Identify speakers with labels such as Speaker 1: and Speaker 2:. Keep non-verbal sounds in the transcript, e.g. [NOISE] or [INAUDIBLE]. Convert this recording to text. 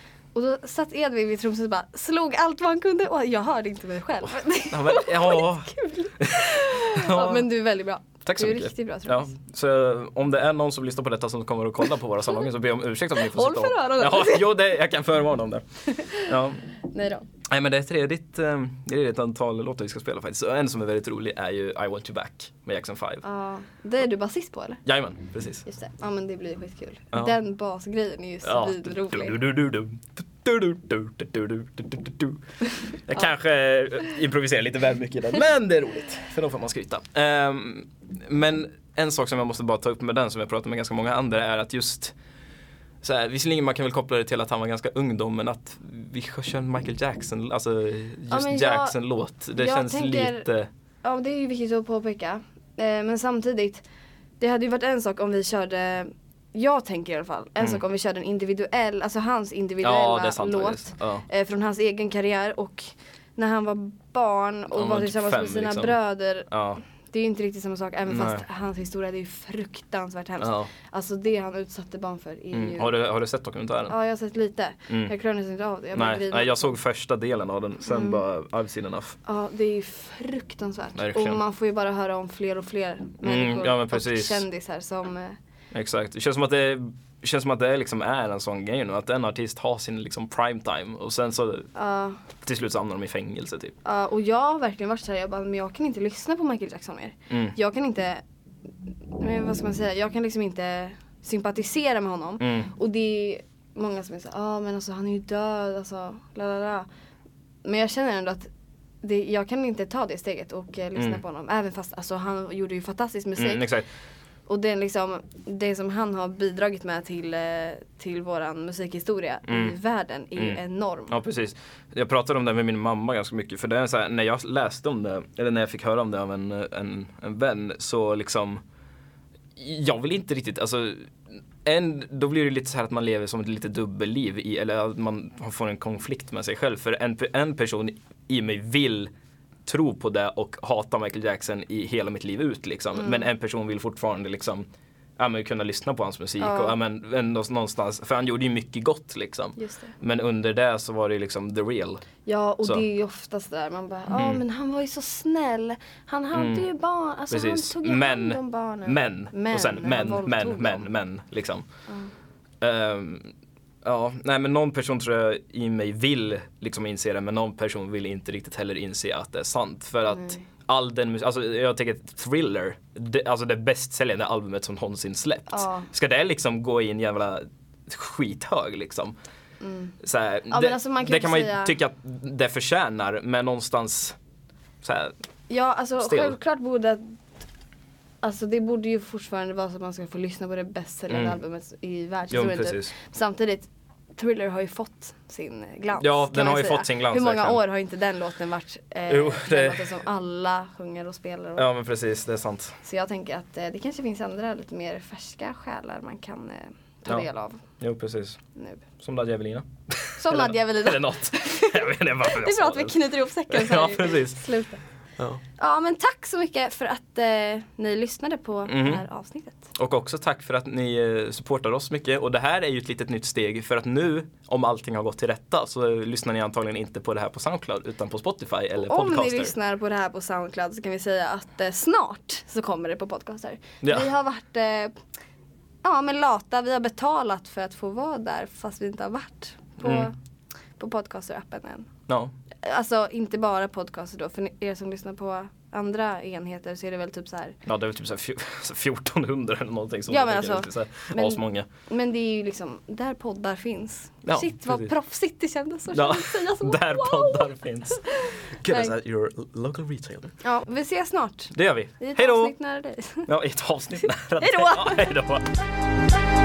Speaker 1: Och då satt Edvin vid trumset och bara slog allt vad han kunde och jag hörde inte mig själv.
Speaker 2: Ja, men, ja, [LAUGHS] [LAUGHS]
Speaker 1: ja, men du är väldigt bra.
Speaker 2: Tack så mycket.
Speaker 1: riktigt bra
Speaker 2: Ja,
Speaker 1: trummis.
Speaker 2: så eh, om det är någon som lyssnar på detta som kommer att kolla på våra salonger så ber jag om ursäkt om ni får
Speaker 1: Håll
Speaker 2: sitta
Speaker 1: för
Speaker 2: och...
Speaker 1: öronen.
Speaker 2: Ja, jo, det, jag kan förvarna om det. Ja. [LAUGHS]
Speaker 1: Nej då.
Speaker 2: Nej men det är ett redigt, eh, det är ett antal låtar vi ska spela faktiskt. Och en som är väldigt rolig är ju I want you back med Jackson 5.
Speaker 1: Ja, det är du basist på eller?
Speaker 2: Jajamän, precis.
Speaker 1: Just det. Ja men det blir skitkul.
Speaker 2: Ja.
Speaker 1: Den basgrejen är ju
Speaker 2: Ja. [LAUGHS] Jag kanske eh, improviserar lite väl mycket i den, men det är roligt. För då får man skryta. Ehm, men en sak som jag måste bara ta upp med den som jag pratat med ganska många andra är att just så här, visserligen man kan väl koppla det till att han var ganska ung då men att vi kör en Michael Jackson, alltså just
Speaker 1: jag-
Speaker 2: Jackson-låt. Det känns
Speaker 1: tänker-
Speaker 2: lite,
Speaker 1: Ja det är ju viktigt att påpeka. Eh, men samtidigt, det hade ju varit en sak om vi körde jag tänker i alla fall, en
Speaker 2: Mm.
Speaker 1: sak om vi körde en individuell, alltså hans individuella
Speaker 2: ja sant
Speaker 1: låt.
Speaker 2: Ja.
Speaker 1: eh, från hans egen karriär och när han var barn och
Speaker 2: Ja,
Speaker 1: var
Speaker 2: typ
Speaker 1: tillsammans
Speaker 2: fem,
Speaker 1: med sina
Speaker 2: liksom.
Speaker 1: bröder.
Speaker 2: Ja,
Speaker 1: Det är ju inte riktigt samma sak även
Speaker 2: Nej.
Speaker 1: fast hans historia det är ju fruktansvärt hemskt.
Speaker 2: ja.
Speaker 1: Alltså det han utsatte barn för är
Speaker 2: Mm.
Speaker 1: ju
Speaker 2: Har, du, har du sett dokumentären?
Speaker 1: Ja jag har sett lite.
Speaker 2: Mm.
Speaker 1: Jag nästan inte av det. Jag
Speaker 2: Nej, nej, jag såg första delen av den, sen
Speaker 1: Mm.
Speaker 2: bara I've seen enough.
Speaker 1: Ja det är ju fruktansvärt.
Speaker 2: Verkligen.
Speaker 1: Och man får ju bara höra om fler och fler människor
Speaker 2: ja,
Speaker 1: och kändisar som eh,
Speaker 2: Exakt, det känns som att det, känns som att det liksom är en sån grej nu, att en artist har sin liksom prime time och sen så
Speaker 1: Ja,
Speaker 2: till slut så hamnar de i fängelse typ.
Speaker 1: ja, och jag har verkligen varit såhär, jag bara, men jag kan inte lyssna på Michael Jackson mer.
Speaker 2: Mm.
Speaker 1: Jag kan inte, men vad ska man säga, jag kan liksom inte sympatisera med honom.
Speaker 2: Mm.
Speaker 1: Och det är många som är såhär, ja ah, men alltså han är ju död, alltså la la la. Men jag känner ändå att det, jag kan inte ta det steget och eh, lyssna
Speaker 2: Mm.
Speaker 1: på honom. Även fast alltså, han gjorde ju fantastisk musik.
Speaker 2: Mm, exakt.
Speaker 1: Och det, är liksom, det som han har bidragit med till, eh, till våran musikhistoria i
Speaker 2: Mm.
Speaker 1: världen är
Speaker 2: Mm.
Speaker 1: enorm.
Speaker 2: Ja precis. Jag pratade om det med min mamma ganska mycket för det är så här, när jag läste om det, eller när jag fick höra om det av en, en, en vän så liksom Jag vill inte riktigt, alltså en, då blir det lite så här att man lever som ett lite dubbelliv i, eller att man får en konflikt med sig själv. För en, en person i mig vill tro på det och hata Michael Jackson i hela mitt liv ut liksom.
Speaker 1: Mm.
Speaker 2: Men en person vill fortfarande liksom Ja men kunna lyssna på hans musik
Speaker 1: Ja.
Speaker 2: och ja, men någonstans, för han gjorde ju mycket gott liksom. Men under det så var det liksom the real.
Speaker 1: Ja och
Speaker 2: Så.
Speaker 1: det är ju oftast där man bara, ja
Speaker 2: Mm.
Speaker 1: men han var ju så snäll. Han hade
Speaker 2: Mm.
Speaker 1: ju barn, alltså
Speaker 2: Precis.
Speaker 1: han tog
Speaker 2: Men-
Speaker 1: hand om barnen.
Speaker 2: Men,
Speaker 1: Men,
Speaker 2: och sen men, men, men,
Speaker 1: dem.
Speaker 2: men, liksom. Ehm, ja, nej men någon person tror jag i mig vill liksom inse det men någon person vill inte riktigt heller inse att det är sant. För att
Speaker 1: Nej.
Speaker 2: all den musik, alltså jag tänker Thriller, det, alltså det bästsäljande albumet som någonsin släppts.
Speaker 1: Ja.
Speaker 2: Ska det liksom gå i en jävla skithög liksom? Så här,
Speaker 1: men
Speaker 2: det,
Speaker 1: alltså man kan
Speaker 2: det kan man ju tycka att det förtjänar men någonstans så här,
Speaker 1: Ja alltså
Speaker 2: Still.
Speaker 1: självklart borde Alltså det borde ju fortfarande vara så att man ska få lyssna på det bästsäljande
Speaker 2: Mm.
Speaker 1: albumet i världshistorien. typ. Samtidigt Thriller har ju fått sin glans.
Speaker 2: Ja, den har ju
Speaker 1: säga.
Speaker 2: fått sin glans,
Speaker 1: Hur många år har inte den låten varit eh,
Speaker 2: Jo, det-
Speaker 1: den låten som alla sjunger och spelar? Och,
Speaker 2: Ja men precis, det är sant.
Speaker 1: Så jag tänker att eh, det kanske finns andra lite mer färska själar man kan eh, ta
Speaker 2: Ja.
Speaker 1: del av
Speaker 2: Jo precis.
Speaker 1: nu.
Speaker 2: Som Nadja Evelina.
Speaker 1: Som Nadja Evelina. [LAUGHS]
Speaker 2: Eller något. jag vet inte varför jag
Speaker 1: Det är bra att vi knyter ihop säcken så
Speaker 2: Ja
Speaker 1: här i
Speaker 2: precis.
Speaker 1: slutet.
Speaker 2: Ja.
Speaker 1: Ja men tack så mycket för att eh, ni lyssnade på
Speaker 2: Mhm.
Speaker 1: det här avsnittet.
Speaker 2: Och också tack för att ni eh, supportar oss mycket. Och det här är ju ett litet nytt steg för att nu, om allting har gått till rätta, så lyssnar ni antagligen inte på det här på Soundcloud utan på Spotify eller
Speaker 1: Om ni
Speaker 2: Podcaster.
Speaker 1: lyssnar på det här på Soundcloud så kan vi säga att eh, snart så kommer det på podcaster.
Speaker 2: Ja.
Speaker 1: Vi har varit eh, ja, men lata, vi har betalat för att få vara där fast vi inte har varit på,
Speaker 2: Mm.
Speaker 1: på podcaster-appen än.
Speaker 2: Ja,
Speaker 1: Alltså inte bara podcaster då, för er som lyssnar på andra enheter så är det väl typ så här.
Speaker 2: ja det är väl typ så här fj- [LAUGHS] så 1400 eller någonting som
Speaker 1: Ja, men alltså,
Speaker 2: lite så här
Speaker 1: men-
Speaker 2: asmånga.
Speaker 1: Men det är ju liksom där poddar finns.
Speaker 2: Ja,
Speaker 1: Shit vad
Speaker 2: precis.
Speaker 1: proffsigt det kändes att
Speaker 2: Ja, [LAUGHS]
Speaker 1: säga så. [LAUGHS]
Speaker 2: där
Speaker 1: wow.
Speaker 2: poddar finns.
Speaker 1: Nej.
Speaker 2: alltså, your local retailer.
Speaker 1: Ja, vi ses snart.
Speaker 2: Det gör vi.
Speaker 1: I ett
Speaker 2: Hej då!
Speaker 1: avsnitt nära dig.
Speaker 2: Ja, i ett avsnitt nära
Speaker 1: Hej då!
Speaker 2: dig. Ja, hej